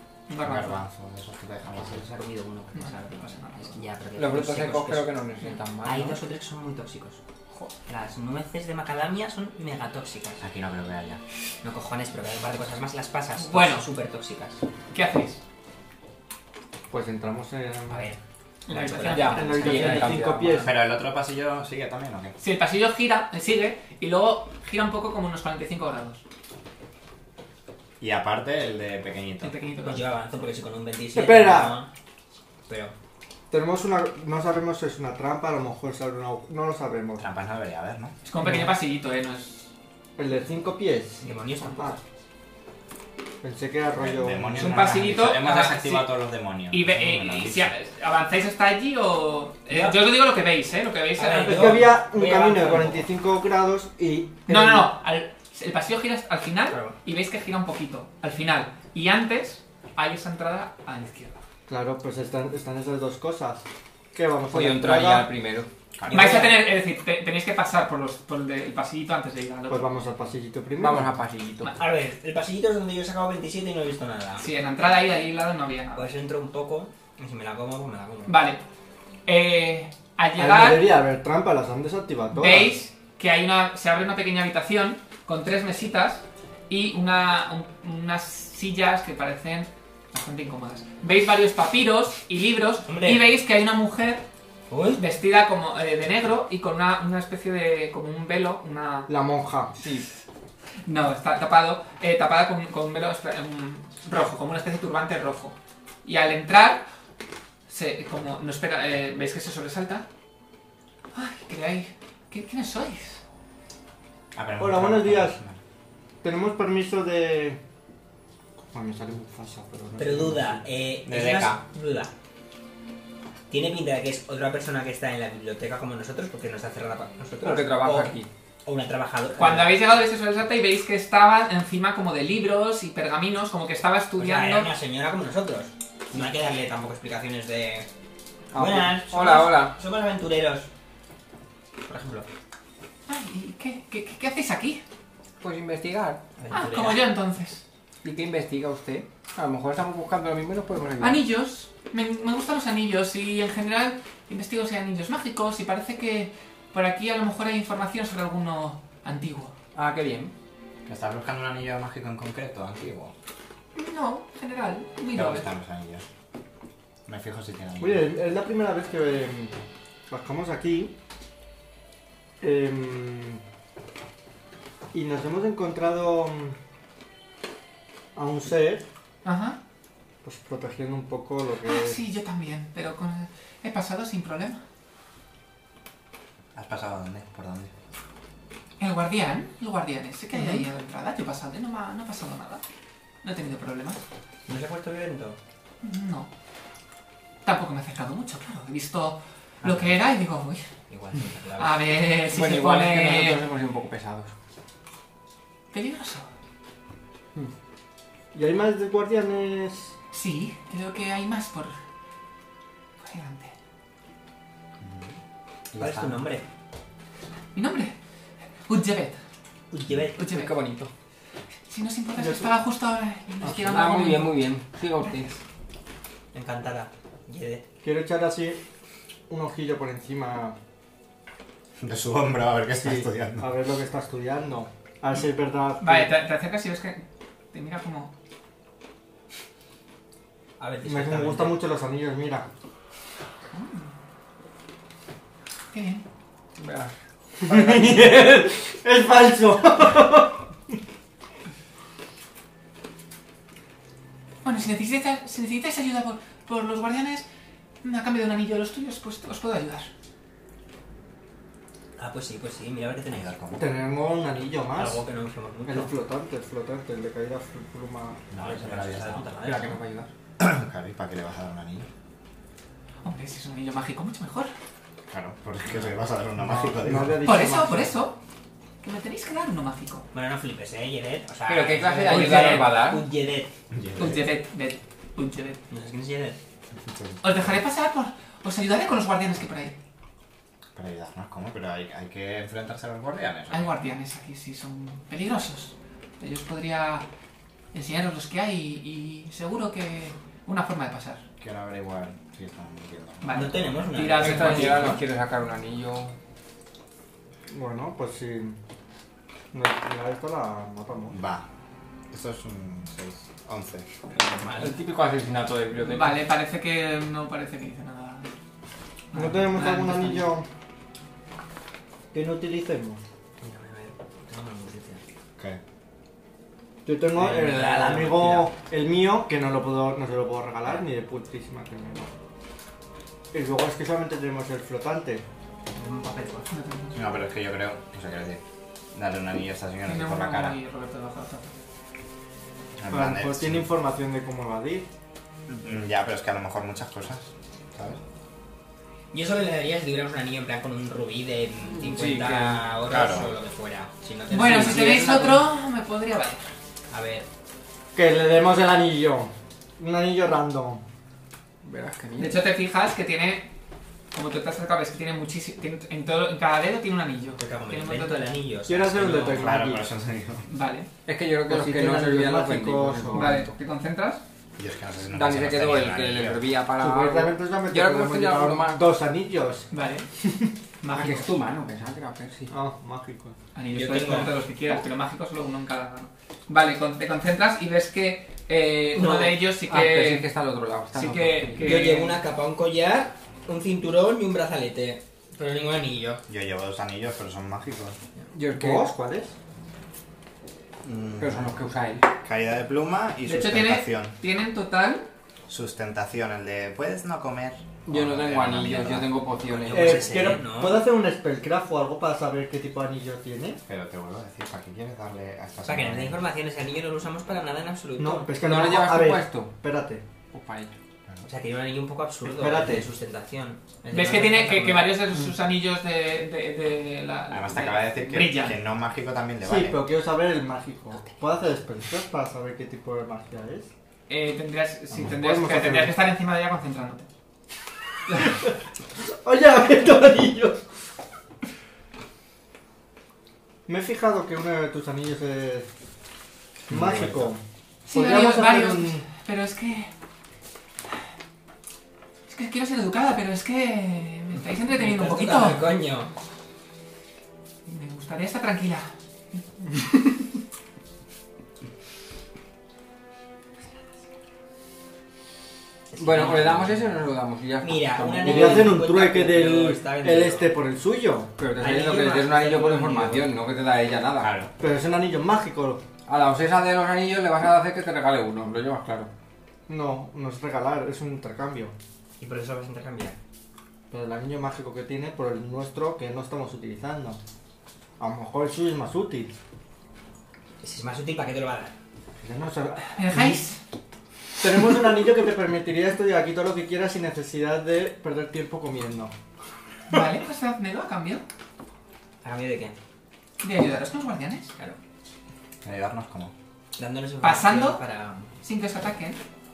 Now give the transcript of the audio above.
Un Un garbanzo. garbanzo, de esos que te dejamos Se los ha comido uno. No, sabe no pasa nada. Es que ya, pero Los frutos secos, secos Pues que creo es- que no me sientan mal. Hay ¿no? dos o tres que son muy tóxicos. Las nueces de macadamia son mega tóxicas. Aquí no creo que haya. No cojones, pero hay un par de cosas más. Las pasas Bueno. son súper tóxicas. ¿Qué hacéis? Pues entramos en, A ver. En la habitación. Ya, en la sí, habitación de cambia. cinco pies. Pero el otro pasillo sigue también, ¿o qué? Si el pasillo gira, eh, sigue, y luego gira un poco como unos 45 grados. Y aparte el de pequeñito. El pequeñito. Pues yo avanzo porque soy con un 27. Espera. no- Pero. Tenemos una. No sabemos si es una trampa, a lo mejor se abre una. No lo sabemos. Trampas no debería haber, ¿no? Es como un pequeño pasillito, eh, no es... El de cinco pies. Demonios Ah. tampoco. Pensé que era rollo. Demonios Es un no me han pasillito, dicho. Hemos ajá, desactivado sí. todos los demonios. Y, ve- eh, No me lo han y dicho. si a- avanzáis hasta allí o... eh, yo os digo lo que veis, eh, lo que veis... A ver, Es eh, que había un Voy a camino de avanzar un 45 grados y. No, no, no, al- el pasillo gira al final Claro. y veis que gira un poquito, al final. Y antes hay esa entrada a la izquierda. Claro, pues están, están esas dos cosas. ¿Qué vamos a Voy a la entrar entrada? ya al primero. Claro. Vais a tener, es decir, te- tenéis que pasar por, los, por el, de- el pasillito antes de ir al otro. Pues vamos al pasillito primero. Vamos a pasillito. A ver, el pasillito es donde yo he sacado 27 y no he visto nada. Sí, en la entrada ahí, de ahí al lado no había nada. Pues entro un poco y si me la como, pues me la como. Vale. Eh, al Ahí no llegar... debería haber trampa, las han desactivado todas. Veis que hay una, se abre una pequeña habitación con tres mesitas y una, un- unas sillas que parecen bastante incómodas. Veis varios papiros y libros Hombre. y veis que hay una mujer Uy, vestida como eh, de negro y con una, una especie de como un velo, una La monja. Sí. no está tapado, eh, tapada con, con un velo espe- un rojo, como una especie de turbante rojo. Y al entrar se como no espera, eh, veis que se sobresalta. Ay, creáis, ¿qué- ¿quiénes sois? Ah, pero Hola, no- buenos días. Tenemos permiso de. Bueno, me sale Mufasa, pero no pero sé. duda, eh. De es una Deca. Duda. Tiene pinta de que es otra persona que está en la biblioteca como nosotros porque no está cerrada para nosotros. Porque trabaja o, aquí. O una trabajadora. Cuando habéis llegado veis eso del Sata y veis que estaba encima como de libros y pergaminos, como que estaba O sea, era estudiando. una señora como nosotros. No hay que darle tampoco explicaciones de. Ah, Buenas. pues- hola, somos- hola. Somos aventureros. Por ejemplo. Ah, Ay, ¿y qué, qué, qué- qué hacéis aquí? Pues investigar. Ah, aventurera. como yo entonces. ¿Y qué investiga usted? A lo mejor estamos buscando lo mismo y nos podemos ayudar. Anillos. Me, me gustan los anillos y en general investigo si hay anillos mágicos y parece que por aquí a lo mejor hay información sobre alguno antiguo. Ah, qué bien. ¿Estás buscando un anillo mágico en concreto, antiguo? No, en general. Muy Creo que noble. están los anillos. Me fijo si tienen anillos. Oye, es la primera vez que eh, bajamos aquí. em, y nos hemos encontrado mm, a un ser, Ajá. pues protegiendo un poco lo que Ah, es. sí, yo también, pero con- he pasado sin problema. ¿Has pasado dónde? ¿Por dónde? El guardián, el guardián ese que hay ahí a la entrada, yo he pasado, y no, me ha- no ha pasado nada. No he tenido problemas. ¿No se ha puesto violento? No. Tampoco me he acercado mucho, claro. He visto Ah, lo que era y digo, uy, Igual, sí, claro. a ver si bueno, se igual pone es que nosotros hemos sido un poco pesados. peligroso. Y hay más de guardianes. Sí, creo que hay más por... por ahí delante. este ¿Cuál es tu nombre? Mi nombre, Udjebet. Ujivet. Udjebet. Qué bonito. Si no os importa, es que estaba justo ahora investigando Ah, algo muy en- bien, muy bien. Siga usted. Encantada. Yedet. Quiero echar así un ojillo por encima. De su hombro, a ver qué está sí, estudiando. A ver lo que está estudiando. A ver si es verdad. que- Vale, te, te acercas y ves que te mira como... A ver, me, me gustan mucho los anillos, mira. Qué bien. Vea. ¡Es falso! Bueno, si necesitáis, si necesitáis ayuda por, por los guardianes, a cambio de un anillo de los tuyos, pues os puedo ayudar. Ah, pues sí, pues sí, mira a ver qué tenéis. ¿Cómo? Tenemos un anillo más. Algo que no usemos mucho. El flotante, el flotante, el de caída fl- pluma. No, eso me lo habías dado. Espera, que nos va a ayudar. Claro, ¿y para qué le vas a dar un anillo? Hombre, si es un anillo mágico, mucho mejor. Claro, porque le vas a dar una mágica. No digo. había dicho Por eso, más. por eso. Que me tenéis que dar uno mágico. Bueno, no flipes, eh, Yedet. O sea, Pero qué clase Uy, de ayuda Yedet. nos va a dar. Un Yedet. Un Jedet, Jedet, un Jedet. ¿No sabes quién es Yedet? Os dejaré pasar por. Os ayudaré con los guardianes que por ahí. Para ayudarnos, ¿cómo? Pero hay, hay que enfrentarse a los guardianes. ¿o Hay qué? guardianes aquí, sí, son peligrosos. Yo os podría enseñaros los que hay y, y seguro que una forma de pasar. Quiero averiguar si están mintiendo. Vale. No tenemos una. Tira de Esta señora nos constitución. quiere sacar un anillo. Bueno, pues si. No, ya esta la matamos. Va. Esto es un 6, 11. El típico asesinato de biblioteca. Vale, parece que no parece que dice nada. ¿No tenemos nada, algún no Ah, está bien. anillo que no utilicemos? Mírame, a ver, tengo una noticia. ¿Qué? Yo tengo Eh, el, el la- la amigo, el mío, que no, lo puedo, no se lo puedo regalar, ni de putísima que me lo... Y luego es que solamente tenemos el flotante. Un papel, por favor. No, pero es que yo creo, o sea, quiero decir, darle un anillo a esta señora Tenemos por la uno cara. ahí, Roberto, bajo la taza. En A lo plan de- mejor pues, tiene información de cómo evadir. Mm, Ya, pero es que a lo mejor muchas cosas, ¿sabes? Yo solo le daría si tuviéramos un anillo en plan con un rubí de 50 Sí, que- horas claro. o lo que fuera. Si no Bueno, si sí, sí, es tenéis la- otro, me podría valer. A ver, Que le demos el anillo. Un anillo random. Verás que De mierda. hecho, te fijas que tiene. Como tú te has acercado, ves que tiene muchísimo. en, todo, en cada dedo tiene un anillo. porque como me Tiene un invento montón el de anillos. anillo. o sea, Quiero hacer es que un no- detective. Claro, por eso te digo. Vale, Es que yo creo que O los si que no tienen servían los anillos vendimos. mágicos o- vale. ¿Te concentras? Yo es que no sé si no Dani sé se si quedó hemos el que tenido le anillo. servía para. Ah, Supuestamente solamente Yo ahora podemos hemos tenido llevar algo más. dos anillos. Vale. Ah, que es Mágicos. tu mano, pensaba que era Percy. Ah, mágico. Anillos Yo puedes tengo- ponerte los que quieras, pero mágicos solo uno en cada mano. Vale, con- te concentras y ves que eh, uno No. de ellos sí Ah, pero sí que que. está al otro lado. Está sí al otro que- lado. que- Yo llevo una capa, un collar, un cinturón y un brazalete. Pero ningún anillo. Yo llevo dos anillos, pero son mágicos. Yo el que. ¿Vos? ¿Cuál es? Eh, Pero son los que usa él. Caída de pluma y De hecho, tiene, sustentación. tiene en total. Sustentación, el de puedes no comer. Yo no Bueno, tengo era una anillos, yo mierda. tengo pociones. Pues Eh, ese, quiero- ¿no? ¿Puedo hacer un spellcraft o algo para saber qué tipo de anillo tiene? Pero te vuelvo a decir, ¿para qué quieres darle a esta Para que nos dé señora? información, ese anillo no lo usamos para nada en absoluto. No, pero es que ¿No a lo mejor- llevas a tú ver, puesto? Espérate. Pues para ello. O sea, tiene un anillo un poco absurdo. Espérate. De sustentación. Es Ves decir, que no tiene nos que, que falta varios de sus anillos de, de, de la. Además te acaba de decir que, Brillan. que no mágico también le Sí, vale. pero quiero saber el mágico. ¿Puedo hacer spellcraft para saber qué tipo de magia es? Eh, tendrías, sí, Vamos, tendrías, podemos que, hacer tendrías eso. que estar encima de ella concentrándote. Oye, abierto el anillo. Me he fijado que uno de tus anillos es mágico. Sí, Podríamos varios, varios. hacer un- Pero es que. Es que quiero ser educada, pero es que. Me estáis entreteniendo un Estás poquito. tocando el coño. Me gustaría estar tranquila. Bueno, o le damos ese o no lo damos y ya está. Mira, Tampoco- un anillo- Podría hacer un 50 trueque del euros, está vendido. el este por el suyo. Pero te está Anillo diciendo que le des un mágico, anillo por anillo. información, no que te da ella nada. Claro. Pero es un anillo mágico. A la obsesa de los anillos le vas a hacer que te regale uno, lo llevas claro. No, no es regalar, es un intercambio. Y por eso lo vas a intercambiar. Pero el anillo mágico que tiene por el nuestro que no estamos utilizando. A lo mejor el suyo es más útil. Si es más útil, ¿para qué te lo va a dar? Ya no sab- ¿Me dejáis? Tenemos un anillo que te permitiría estudiar aquí todo lo que quieras sin necesidad de perder tiempo comiendo. Vale, pues hazmelo a cambio ¿A cambio de qué? de ayudaros con los guardianes. Claro. Ayudarnos como. Dándonos información Pasando. para... Sin que os ataquen.